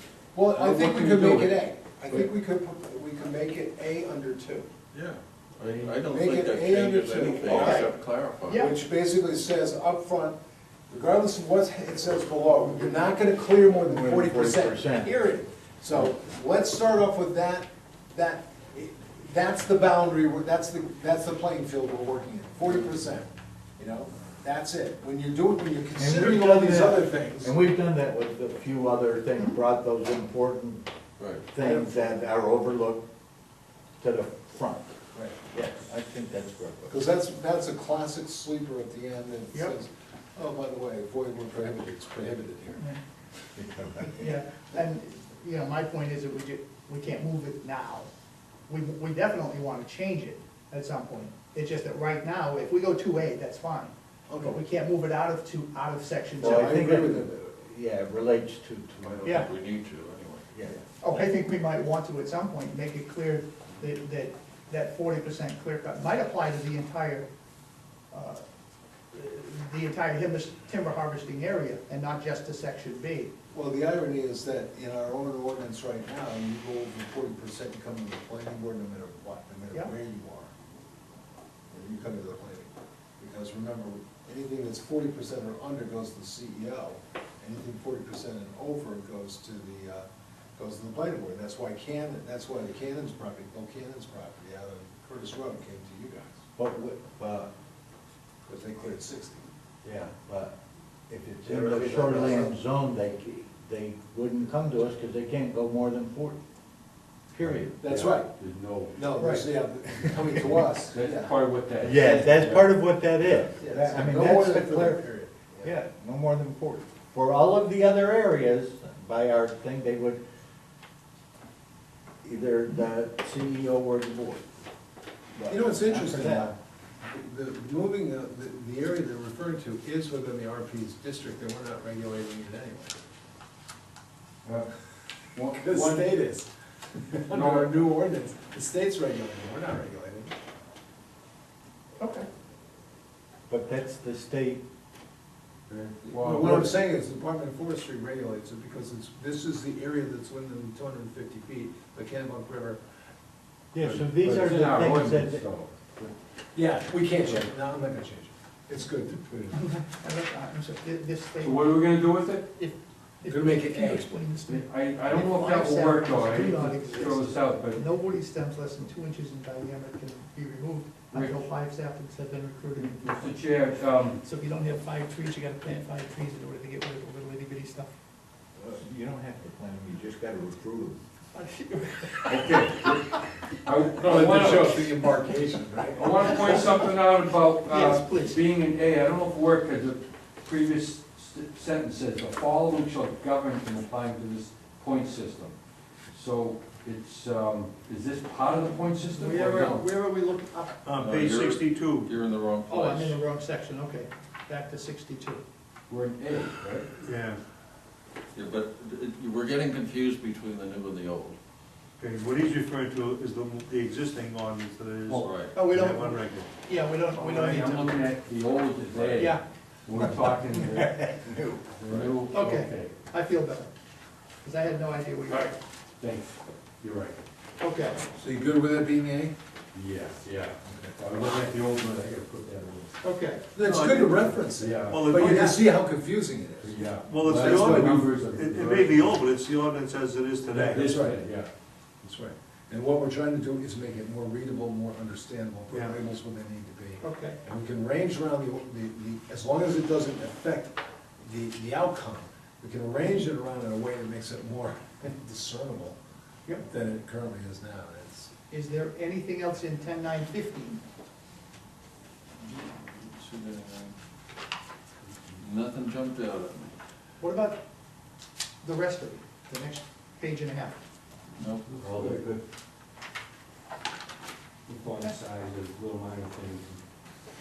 Well, I Well, think what we can could you make do? it A. I think we could, put- we could make it A under two, Yeah, I, I don't Make think it that A under changes two. anything Okay. except clarify. Yeah. which basically says upfront, regardless of what it says below, you're not gonna clear more than forty percent, period. So let's start off with that, that, that's the boundary, we're- that's the, that's the playing field we're working in, forty percent, you know? That's it. When you're doing, when you're considering all done these that. other things. And we've done that with a few other things, brought those important Right. things that are overlooked to the front. Right. Yes, I think that's correct. Because that's, that's a classic sleeper at the end that Yep. says, oh, by the way, void where prohibited, it's prohibited here. Yeah, and, you know, my point is that we ju, we can't move it now. We, we definitely want to change it at some point. It's just that right now, if we go two A, that's fine. But we can't move it out of two, out of section two. Well, I I think agree that- with Yeah, it relates to, I to, don't Yeah. think we need to anyway. yeah. Oh, I think we might want to at some point make it clear that, that, that forty percent clear cut might apply to the entire, uh, the entire timber- timber harvesting area and not just to section B. Well, the irony is that in our own ordinance right now, you go over forty percent, you come to the planning board no matter what, no Yeah. matter where you are. Or You come to the planning, board. because remember, anything that's forty percent or under goes to the CEO, anything forty percent and over goes to the, uh, goes to the planning board. That's why Cannon, that's why the Cannon's property, Bill Cannon's property out on Curtis Road came to you guys, But, wi- but, because they cleared sixty. yeah, but if it's in the shoreline zone, they, ca- they wouldn't come to us because they can't go more than forty, period. That's Yeah, right. There's no, No, there's- yeah, coming to us, that's yeah. part of what that. Yeah, that's part of what that is. Yeah, That- I mean, no more that's the than clear. three, period. Yeah, no more than forty. For all of the other areas, by our thing, they would, either the CEO or the board. You know, what's interesting, After that, the, moving, the, the area they're referring to is within the RP's district, and we're not regulating it anyway. One, The one- state is, under our new ordinance, the state's regulating, it, we're not regulating. it. Okay. But that's the state, Well, well, what I'm saying is, the Department of Forestry regulates it, because it's, this is the area that's within two hundred and fifty feet, the Kennebunk River. yeah, so but these are it's in the our things ordinance, that, so. Yeah, we can't change it, no, I'm not gonna change it, it's good to put it. I'm sorry, thi- this So thing. what are we gonna do with it? if- Gonna make it if you A. Explain this to me. I, I don't know if If that will livestock work, though, I do hate not to exist, throw this out, but No woody stems less than two inches in diameter can be removed until five saplings have been recruited. Mr. Chair, um, So if you don't have five trees, you gotta plant five trees in order to get rid of the little itty bitty stuff. uh, you don't have to plan, them, you just gotta approve them. okay. I I show wanna, us the embarkation, right? I wanna point something out about, Yes, uh, please. being an A, I don't know if it worked, because the previous s- sentence says, the following shall govern in applying to this point system. So it's, um, is this part of the point system or Where, no? where are we looking up? On No, page Uh, you're- sixty-two, You're in the wrong Oh, I'm in place. the wrong section, okay. Back to sixty-two. We're in A, right? yeah, Yeah, but it- you we're getting confused between the new and the old. okay, what he's referring to is the, the existing ordinance that is. Oh, Right. Oh, we that don't, One regular. yeah, we don't, we don't need I'm to. looking at the old is A. Yeah, We're talking the the new. Okay. I feel better. Because I had no idea where you were. Thanks, you're right. Okay, So you good with it being A? Yes, yeah. I was looking at the old one, I gotta put that in. okay. It's good to reference it, Yeah. Well, but it- you can see how confusing it is. Yeah. Well, it's That's the what ordinance, numbers of- it, it may be old, but it's the ordinance as it is today. This way, yeah. That's right. And what we're trying to do is make it more readable, more understandable, put Yeah. labels where they need to be. Okay, And we can range around the, the, the, as long as it doesn't affect the, the outcome, we can arrange it around in a way that makes it more discernible Yep. than it currently is now. It's, is there anything else in ten nine fifteen? Nothing jumped out at me. What about the rest of it, the next page and a half? Nope. All the good. The font size, the little minor things.